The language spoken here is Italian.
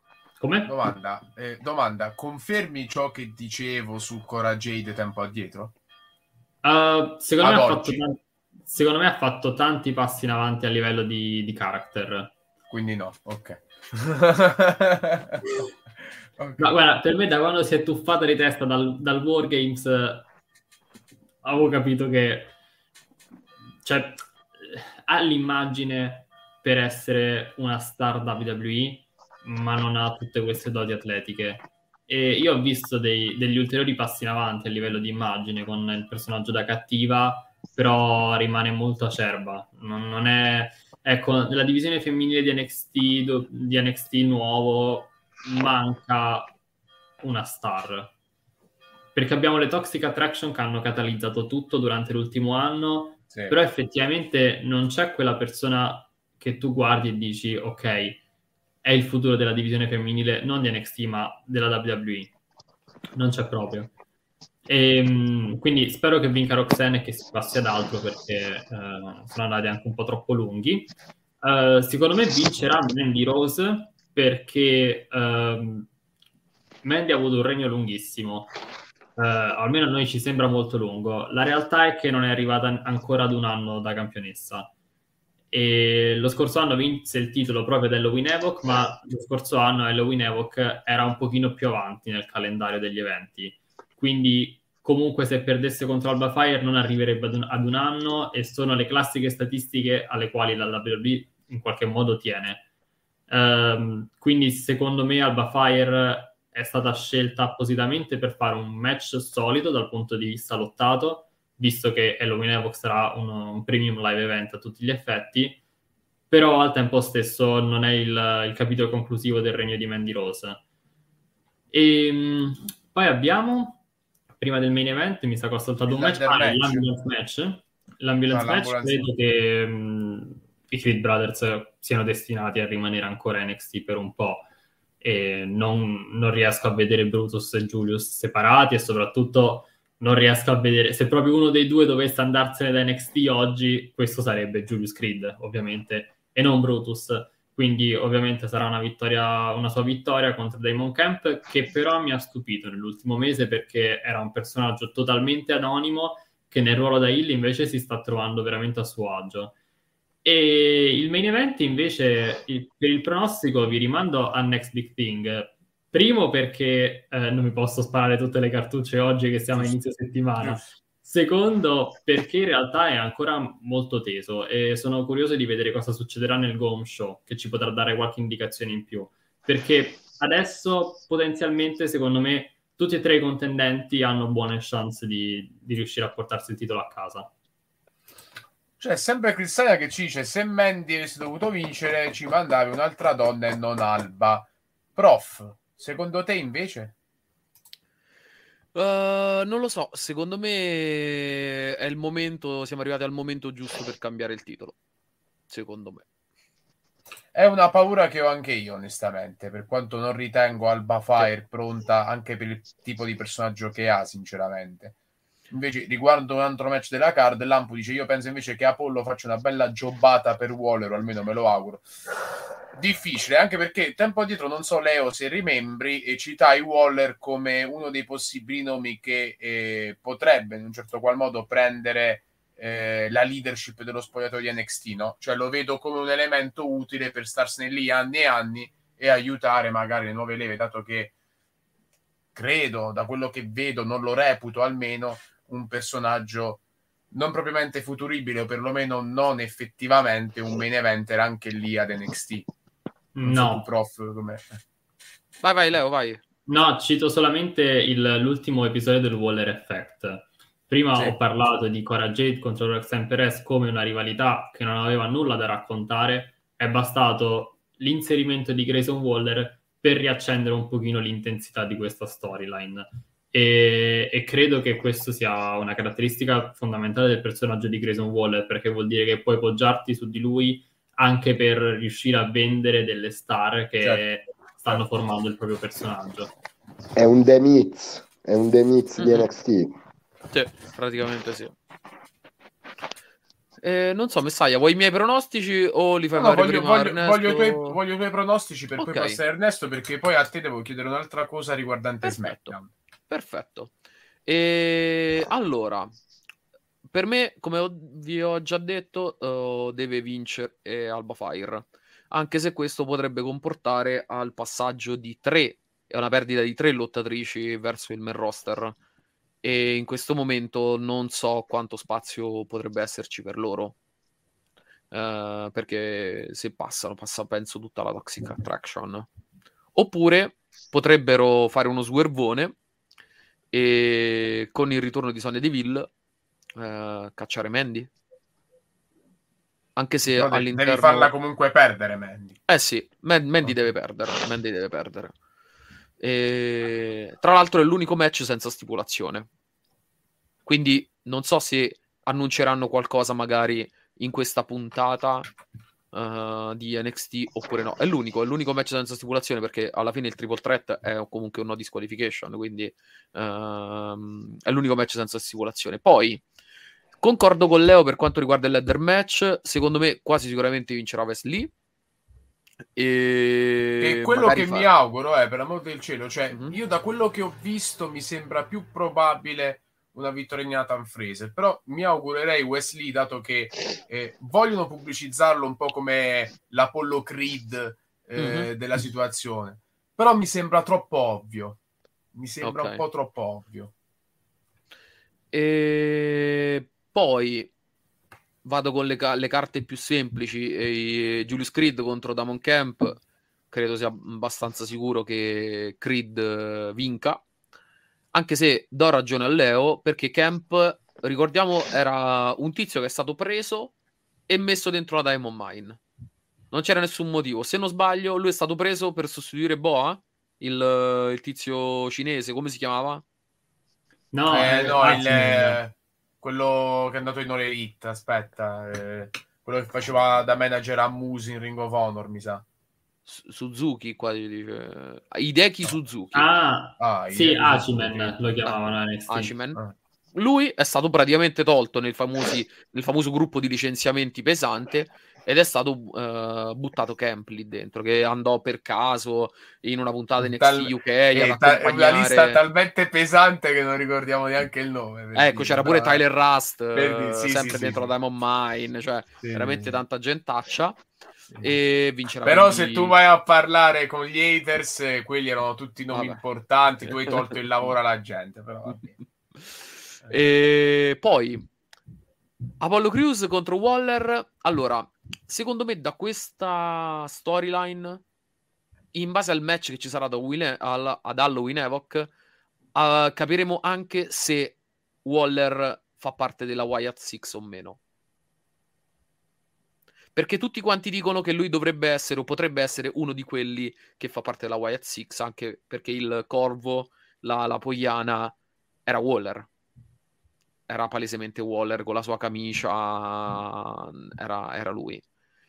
Come? Domanda, eh, domanda, confermi ciò che dicevo su Cora Jade tempo addietro? Uh, secondo, me Ad ha fatto, oggi. tan- secondo me ha fatto tanti passi in avanti a livello di, di character. Quindi no, ok. Ok. Ma guarda, per me da quando si è tuffata di testa dal, dal Wargames eh, avevo capito che cioè, eh, ha l'immagine per essere una star WWE, ma non ha tutte queste doti atletiche. E io ho visto dei- degli ulteriori passi in avanti a livello di immagine con il personaggio da cattiva, però rimane molto acerba. Non, non è... Ecco, nella divisione femminile di NXT, do- di NXT nuovo manca una star. Perché abbiamo le Toxic Attraction che hanno catalizzato tutto durante l'ultimo anno, Sì. però effettivamente non c'è quella persona che tu guardi e dici ok, è il futuro della divisione femminile, non di NXT ma della WWE. Non c'è proprio. E, mh, quindi spero che vinca Roxanne e che si passi ad altro perché eh, sono andati anche un po' troppo lunghi. Eh, secondo me vincerà Mandy Rose perché ehm, Mandy ha avuto un regno lunghissimo. Eh, almeno a noi ci sembra molto lungo. La realtà è che non è arrivata ancora ad un anno da campionessa. E lo scorso anno vinse il titolo proprio dell'Halloween Evoc, ma lo scorso anno Halloween Evoc era un pochino più avanti nel calendario degli eventi. Quindi comunque se perdesse contro Alba Fire non arriverebbe ad un, ad un anno e sono le classiche statistiche alle quali la WWE in qualche modo tiene. Ehm, quindi secondo me Alba Fire è stata scelta appositamente per fare un match solido dal punto di vista lottato, visto che Halloween Evox sarà un, un premium live event a tutti gli effetti, però al tempo stesso non è il, il capitolo conclusivo del regno di Mandy Rose. E mh, poi abbiamo, prima del main event, mi sa che ho saltato Il un match, ah, match. l'ambulance match. L'ambulance Ah, match credo che mh, i Creed Brothers siano destinati a rimanere ancora NXT per un po' e non, non riesco a vedere Brutus e Julius separati e soprattutto non riesco a vedere se proprio uno dei due dovesse andarsene da NXT oggi questo sarebbe Julius Creed ovviamente e non Brutus. Quindi ovviamente sarà una vittoria una sua vittoria contro Damon Camp che però mi ha stupito nell'ultimo mese perché era un personaggio totalmente anonimo che nel ruolo da Hill invece si sta trovando veramente a suo agio e il main event invece il- per il pronostico vi rimando a Next Big Thing. Primo perché eh, non mi posso sparare tutte le cartucce oggi che siamo a inizio settimana. Secondo perché in realtà è ancora molto teso e sono curioso di vedere cosa succederà nel Go Home Show che ci potrà dare qualche indicazione in più. Perché adesso potenzialmente secondo me tutti e tre i contendenti hanno buone chance di, di riuscire a portarsi il titolo a casa. Cioè, sempre Cristania che ci dice: Se Mandy avesse dovuto vincere, ci mandavi un'altra donna e non Alba. Prof, secondo te invece? Uh, non lo so, secondo me è il momento, siamo arrivati al momento giusto per cambiare il titolo. Secondo me. È una paura che ho anche io, onestamente, per quanto non ritengo Alba Fire pronta anche per il tipo di personaggio che ha, sinceramente. Invece, riguardo un altro match della card, Lampo dice: Io penso invece che Apollo faccia una bella jobbata per Waller, o almeno me lo auguro. Difficile, anche perché tempo addietro non so, Leo, se rimembri, e citai Waller come uno dei possibili nomi che eh, potrebbe in un certo qual modo prendere eh, la leadership dello spogliatoio di NXT, no? Cioè lo vedo come un elemento utile per starsene lì anni e anni e aiutare magari le nuove leve, dato che credo, da quello che vedo, non lo reputo almeno, un personaggio non propriamente futuribile o perlomeno non effettivamente un main eventer anche lì ad NXT. Non No, prof, com'è. Vai, vai, Leo, vai. No, cito solamente il- l'ultimo episodio del Waller Effect. Prima Sì. ho parlato di Cora Jade contro Roxanne Perez come una rivalità che non aveva nulla da raccontare. È bastato l'inserimento di Grayson Waller per riaccendere un pochino l'intensità di questa storyline. E, e credo che questo sia una caratteristica fondamentale del personaggio di Grayson Waller, perché vuol dire che puoi poggiarti su di lui anche per riuscire a vendere delle star che Certo. stanno formando il proprio personaggio. È un The Miz, è un The Miz di Mhm. NXT. Sì, praticamente sì. Eh, non so, Messaia, vuoi i miei pronostici o li fai No, voglio, prima voglio- Ernesto? voglio i tuoi, voglio i tuoi pronostici per Ok. poi passare a Ernesto perché poi a te devo chiedere un'altra cosa riguardante Perfetto. SmackDown. Perfetto. E allora, per me, come vi ho già detto, eh, deve vincere eh, Alba Fire, anche se questo potrebbe comportare al passaggio di tre, è una perdita di tre lottatrici verso il main roster. E in questo momento non so quanto spazio potrebbe esserci per loro. Eh, perché se passano, passa penso tutta la Toxic Attraction. Oppure potrebbero fare uno swervone e con il ritorno di Sonya Deville eh, cacciare Mandy. Anche se de- all'interno... devi farla comunque perdere, Mandy. Eh sì, Man- Mandy deve perdere. Mandy deve perdere. E... Tra l'altro è l'unico match senza stipulazione. Quindi non so se annunceranno qualcosa magari in questa puntata eh, di NXT oppure no. È l'unico, è l'unico match senza stipulazione perché alla fine il triple threat è comunque un no disqualification, quindi ehm, è l'unico match senza stipulazione. Poi concordo con Leo per quanto riguarda il ladder match, secondo me quasi sicuramente vincerà Wesley. E, E quello che fa- mi auguro è, per l'amor del cielo, cioè, Mhm. io da quello che ho visto mi sembra più probabile una vittoria di Nathan Fraser, però mi augurerei Wesley, dato che eh, vogliono pubblicizzarlo un po' come l'Apollo Creed eh, Mhm. della situazione, però mi sembra troppo ovvio, mi sembra Ok. un po' troppo ovvio. E poi vado con le, ca- le carte più semplici. E Julius Creed contro Damon Camp. Credo sia abbastanza sicuro che Creed eh, vinca. Anche se do ragione a Leo, perché Camp, ricordiamo, era un tizio che è stato preso e messo dentro la Diamond Mine. Non c'era nessun motivo. Se non sbaglio, lui è stato preso per sostituire Boa, il, il tizio cinese, come si chiamava? No, Eh, eh, no, ah, il, sì, eh, quello che è andato in All Elite, aspetta, eh, quello che faceva da manager a Musi in Ring of Honor, mi sa. Su- Suzuki qua gli dice Hideki Suzuki Ah, Ah, sì, Acimen lo chiamavano. Hachiman. Ah. lui è stato praticamente tolto nel, famosi- nel famoso gruppo di licenziamenti pesante ed è stato eh, buttato Camp lì dentro che andò per caso in una puntata NXT Tal- UK Eh, ta- una lista talmente pesante che non ricordiamo neanche il nome. ecco dire, c'era pure però- Tyler Rust per eh, sì, sempre sì, dentro sì, la Diamond Mine cioè sì, veramente sì. tanta gentaccia. E vincerà Però quindi- se tu vai a parlare con gli haters, eh, quelli erano tutti nomi Vabbè. importanti, tu hai tolto il lavoro alla gente. Però. E poi Apollo Crews contro Waller. Allora, secondo me da questa storyline, in base al match che ci sarà da Will- al- ad Halloween Evoc, eh, capiremo anche se Waller fa parte della Wyatt Six o meno. Perché tutti quanti dicono che lui dovrebbe essere o potrebbe essere uno di quelli che fa parte della Wyatt Six, anche perché il corvo, la, la poiana, era Waller era palesemente Waller con la sua camicia, era, era lui.